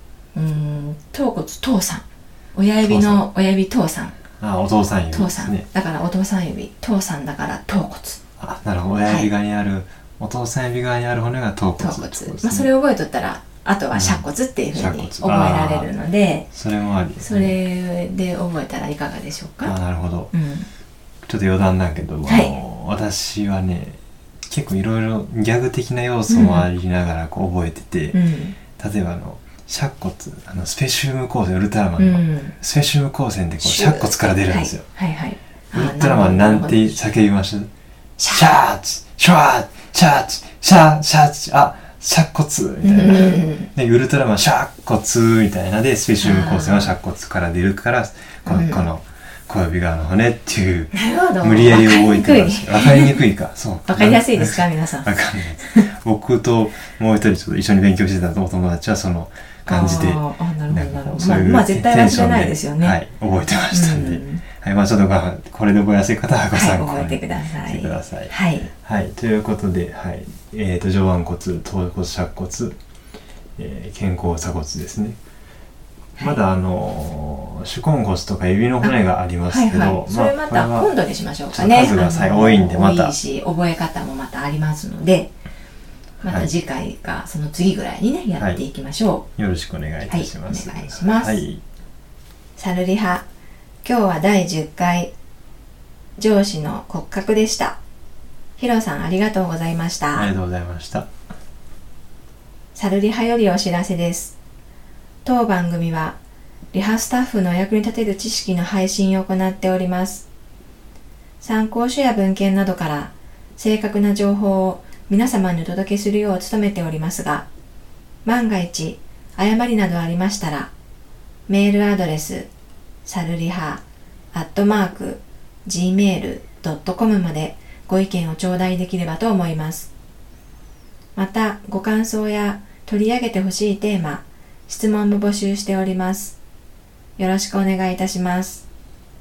うーん頭骨頭さん親指の親指頭さんあお父さん指頭でさすん、ねだからお父さん指頭さんだから頭骨あなるほど親指側にある、お父さん指側にある骨が頭骨頭って骨、ことですねまあ、それを覚えとったらあとは尺骨っていうふうに尺覚骨えられるので、それもありですそね、れで覚えたらいかがでしょうあか、なるほどうん、ちょっと余談だけど、はいあの私はね結構いろいろギャグ的な要素もありながらこう覚えてて、うん例えばあの尺骨あのスペシウム光線ウルトラマうンの、んスペシウム光線ってこう尺骨から出るんですよ、はいはいはいウルトラマンなんてい叫びましたシャーチシャーチシャーチシャー、シャー、シャあ、シャー骨みたいな。うんで、ウルトラマン、シャー骨みたいな。で、スペシウム光線はシャー骨から出るから、こうんの、この、小指側の骨っていう、なるほど無理やり覚えてまわかりにしくいた。わかりにくいか。そう。わかりやすいですか皆さわんかんないです。僕ともう一人ちょっと一緒に勉強してたお友達はその感じで、あーあなるほどなるんほかどまあまあ絶対忘れないですよねはい、覚えてましたんで。うんはい、まあちょっとがこれで覚えやすい方はごはい参考に、覚えてくださしていくださいはいはい、ということで、はい、えっ、と、上腕骨、頭骨、尺骨、えー肩甲鎖骨ですね。はいまだあのー手根骨とか指の骨がありますはいけど、はい、それこまれたは今度にしましょうかね。ちょっと数がさあの多いんでまた多いし、覚え方もまたありますので、まはたい次回か、その次ぐらいにね、やっていきましょう。よろしくお願いいたします。はいお願いしますはい、サルリハ、今日は第10回、上司の骨格でした。ヒロさんありがとうございました。ありがとうございました。サルリハよりお知らせです。当番組は、リハスタッフのお役に立てる知識の配信を行っております。参考書や文献などから、正確な情報を皆様にお届けするよう努めておりますが、万が一、誤りなどありましたら、メールアドレス、サルリハ、アットマーク、gmail.com までご意見を頂戴できればと思います。またご感想や取り上げてほしいテーマ質問も募集しておりますよろしくお願いいたします